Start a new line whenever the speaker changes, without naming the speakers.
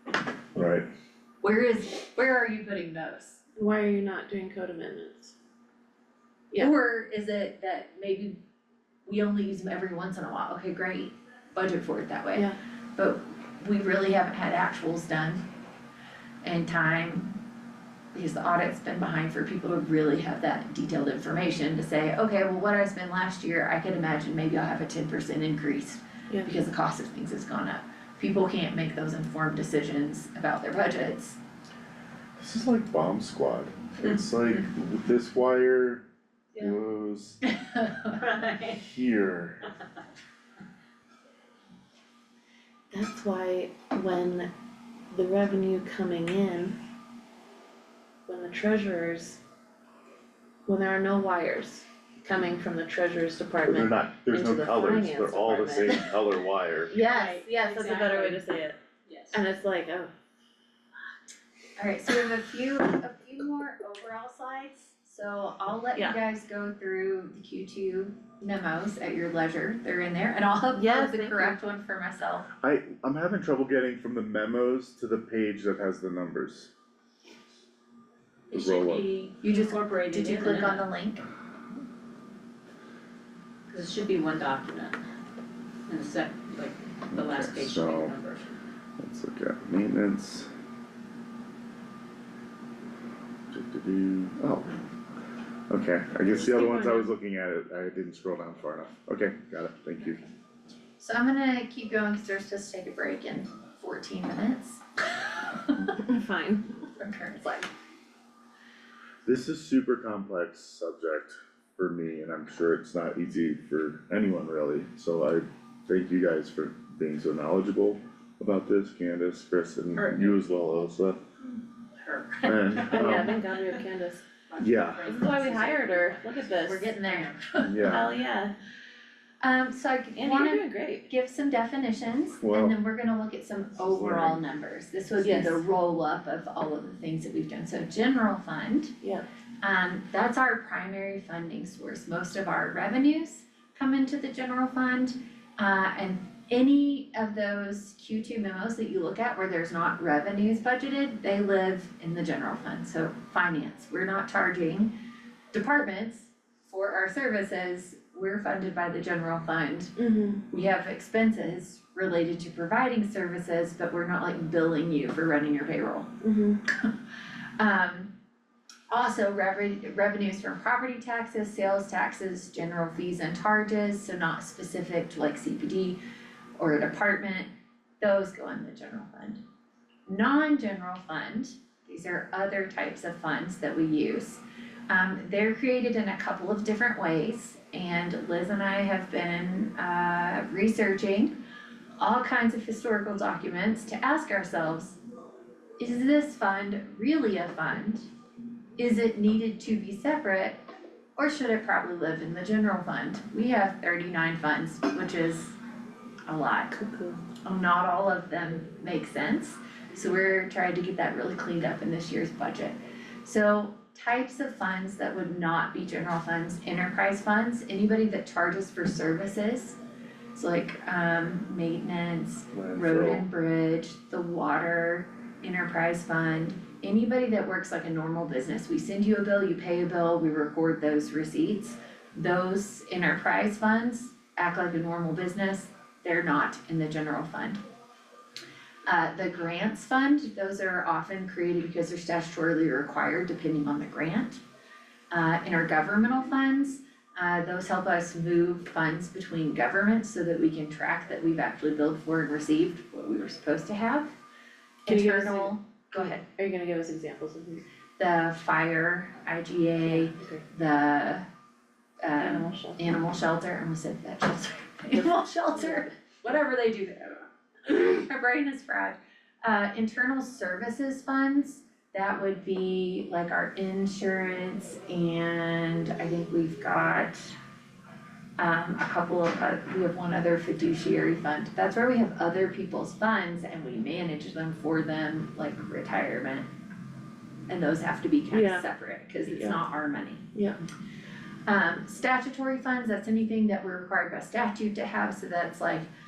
Where is, where are you putting those?
Why are you not doing code amendments? Yeah.
Or is it that maybe we only use them every once in a while, okay, great, budget for it that way.
Yeah.
But we really haven't had actuals done in time, because the audit's been behind for people to really have that detailed information to say, okay, well, what I spent last year, I could imagine maybe I'll have a ten percent increase.
Yeah.
Because the cost of things has gone up, people can't make those informed decisions about their budgets.
This is like bomb squad. It's like this wire
Hmm. Yeah.
goes
Right.
here.
That's why when the revenue coming in, when the treasurers, when there are no wires coming from the treasurer's
But they're
department.
not, there's no
Into the
colors, they're
finance
all the same
department.
color wire.
Yes,
Right,
yes, that's a better way
exactly.
to say it.
Yes.
And it's like, oh,
Alright, so we have a few, a few more overall slides, so I'll let you
Yeah.
guys go through the Q two memos at your leisure, they're in there, and I'll
Yes,
upload the
thank you.
correct one for myself.
I, I'm having trouble getting from the memos to the page that has the numbers.
It
Roll up.
should be um,
You just,
incorporated
did you
in
click
it,
on the link?
Cause it should be one document. And the sec, like, the last
Okay,
page should be
so-
the numbers.
Let's look at maintenance. Do-do-do. Oh. Okay, I guess the other ones I was looking at, it, I didn't scroll down far enough. Okay, got it, thank you.
So I'm gonna keep going, cause we're supposed to take a break in fourteen minutes
fine.
from current slide.
This is super complex subject for me, and I'm sure it's not easy for anyone really, so I thank you guys for being so knowledgeable about this, Candace, Chris, and
Sure.
you as well, Elsa.
Her.
And,
Oh yeah,
um,
thank God we have Candace.
Yeah.
This is why we hired her. Look at this.
We're getting there.
yeah,
Hell yeah.
Um, so I
And
wanna
you're doing great.
give some definitions,
Well-
and then we're gonna look at some overall numbers. This would be
Yes.
the roll-up of all of the things that we've done, so general fund.
Yeah.
Um, that's our primary funding source, most of our revenues come into the general fund. Uh, and any of those Q two memos that you look at where there's not revenues budgeted, they live in the general fund, so finance, we're not charging departments for our services, we're funded by the general fund.
Mm-hmm.
We have expenses related to providing services, but we're not like billing you for running your payroll.
Mm-hmm.
Um, also revenue, revenues from property taxes, sales taxes, general fees and charges, so not specific to like CPD or a department, those go in the general fund. Non-general fund, these are other types of funds that we use. Um, they're created in a couple of different ways, and Liz and I have been, uh, researching all kinds of historical documents to ask ourselves, is this fund really a fund? Is it needed to be separate? Or should it probably live in the general fund? We have thirty-nine funds, which is a lot.
Cuckoo.
Not all of them make sense, so we're trying to get that really cleaned up in this year's budget. So types of funds that would not be general funds, enterprise funds, anybody that charges for services. So like, um, maintenance, road
landfill,
and bridge, the water, enterprise fund, anybody that works like a normal business, we send you a bill, you pay a bill, we record those receipts. Those enterprise funds act like a normal business, they're not in the general fund. Uh, the grants fund, those are often created because they're statutorily required depending on the grant. Uh, intergovernmental funds, uh, those help us move funds between governments so that we can track that we've actually billed for and received what we were supposed to have.
Can you give us a-
Internal, go ahead,
Are you gonna give us examples of these?
the fire, IGA,
Okay.
the um
Animal shelter.
animal shelter, I almost said that shelter, animal shelter, whatever they do there, I don't know. My brain is fried. Uh, internal services funds, that would be like our insurance and I think we've got um, a couple of, uh, we have one other fiduciary fund, that's where we have other people's funds and we manage them for them, like retirement. And those have to be kind
Yeah.
of separate, cause it's
Yeah.
not our money.
Yeah.
Um, statutory funds, that's anything that we're required by statute to have, so that's like,